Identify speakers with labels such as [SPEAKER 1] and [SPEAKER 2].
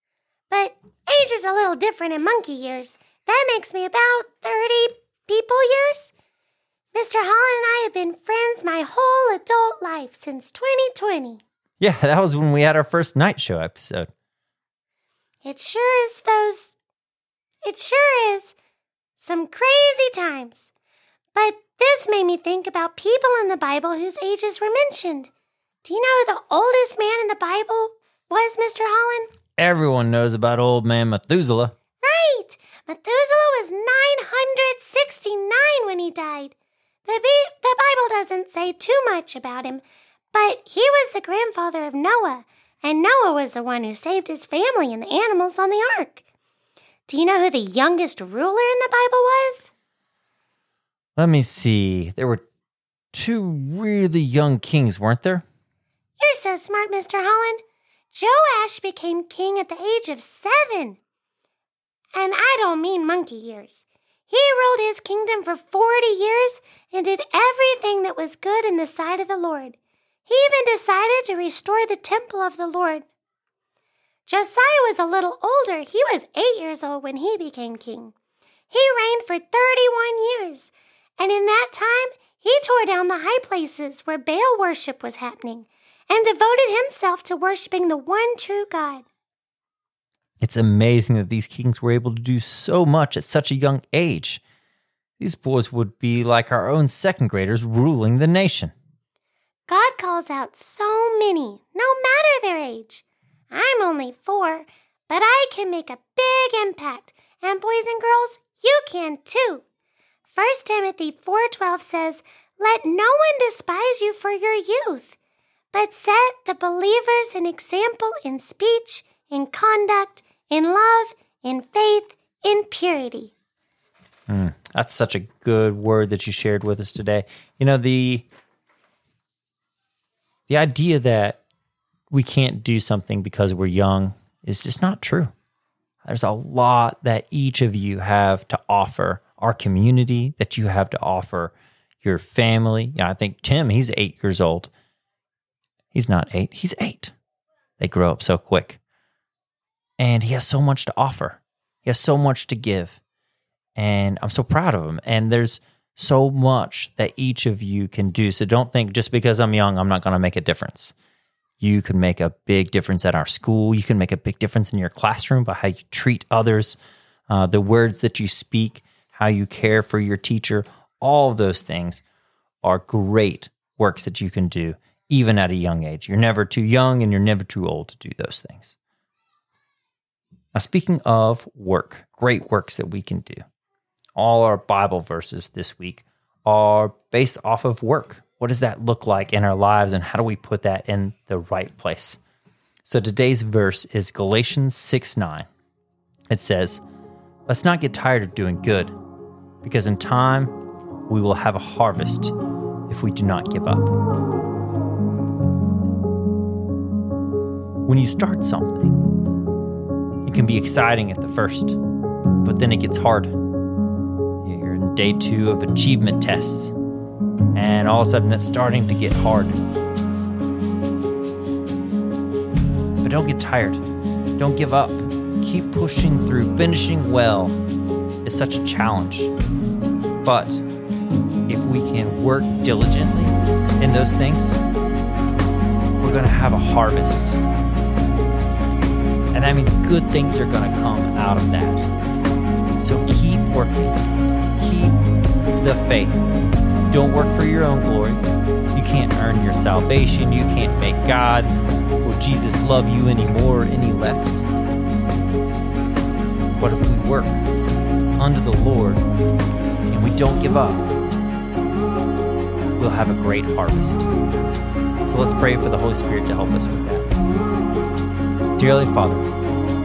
[SPEAKER 1] But age is a little different in monkey years. That makes me about 30 people years. Mr. Holland and I have been friends my whole adult life since 2020.
[SPEAKER 2] Yeah, that was when we had our first Knight Show episode.
[SPEAKER 1] It sure is those. It sure is some crazy times. But this made me think about people in the Bible whose ages were mentioned. Do you know who the oldest man in the Bible was, Mr. Holland?
[SPEAKER 2] Everyone knows about old man Methuselah.
[SPEAKER 1] Right! Methuselah was 969 when he died. The, Bi- the Bible doesn't say too much about him, but he was the grandfather of Noah, and Noah was the one who saved his family and the animals on the ark. Do you know who the youngest ruler in the Bible was?
[SPEAKER 2] Let me see. There were two really young kings, weren't there?
[SPEAKER 1] You're so smart, Mr. Holland. Joash became king at the age of seven. And I don't mean monkey years. He ruled his kingdom for 40 years and did everything that was good in the sight of the Lord. He even decided to restore the temple of the Lord. Josiah was a little older. He was eight years old when he became king. He reigned for 31 years, and in that time he tore down the high places where Baal worship was happening and devoted himself to worshiping the one true God.
[SPEAKER 2] It's amazing that these kings were able to do so much at such a young age. These boys would be like our own second graders ruling the nation.
[SPEAKER 1] God calls out so many, no matter their age. I'm only four, but I can make a big impact, and boys and girls, you can too. 1 Timothy 4:12 says, "Let no one despise you for your youth, but set the believers an example in speech, in conduct, in love, in faith, in purity."
[SPEAKER 2] Hmm, that's such a good word that you shared with us today. You know, the the idea that we can't do something because we're young is just not true. There's a lot that each of you have to offer our community, that you have to offer your family. Yeah, I think Tim, he's eight years old. He's not eight, he's eight. They grow up so quick. And he has so much to offer, he has so much to give and I'm so proud of him. And there's so much that each of you can do. So don't think just because I'm young, I'm not going to make a difference. You can make a big difference at our school. You can make a big difference in your classroom by how you treat others, uh, the words that you speak, how you care for your teacher. All of those things are great works that you can do, even at a young age. You're never too young and you're never too old to do those things. Now, speaking of work, great works that we can do all our Bible verses this week are based off of work. What does that look like in our lives, and how do we put that in the right place? So today's verse is Galatians 6 9. It says, Let's not get tired of doing good, because in time we will have a harvest if we do not give up. When you start something, it can be exciting at the first, but then it gets hard you're in day two of achievement tests, and all of a sudden that's starting to get hard. But don't get tired. Don't give up. Keep pushing through. Finishing well is such a challenge. But if we can work diligently in those things, we're going to have a harvest. And that means good things are going to come out of that. So keep working keep the faith. Don't work for your own glory. You can't earn your salvation. You can't make God or Jesus love you any more or any less. But if we work unto the Lord and we don't give up, we'll have a great harvest. So let's pray for the Holy Spirit to help us with that. Dearly Father,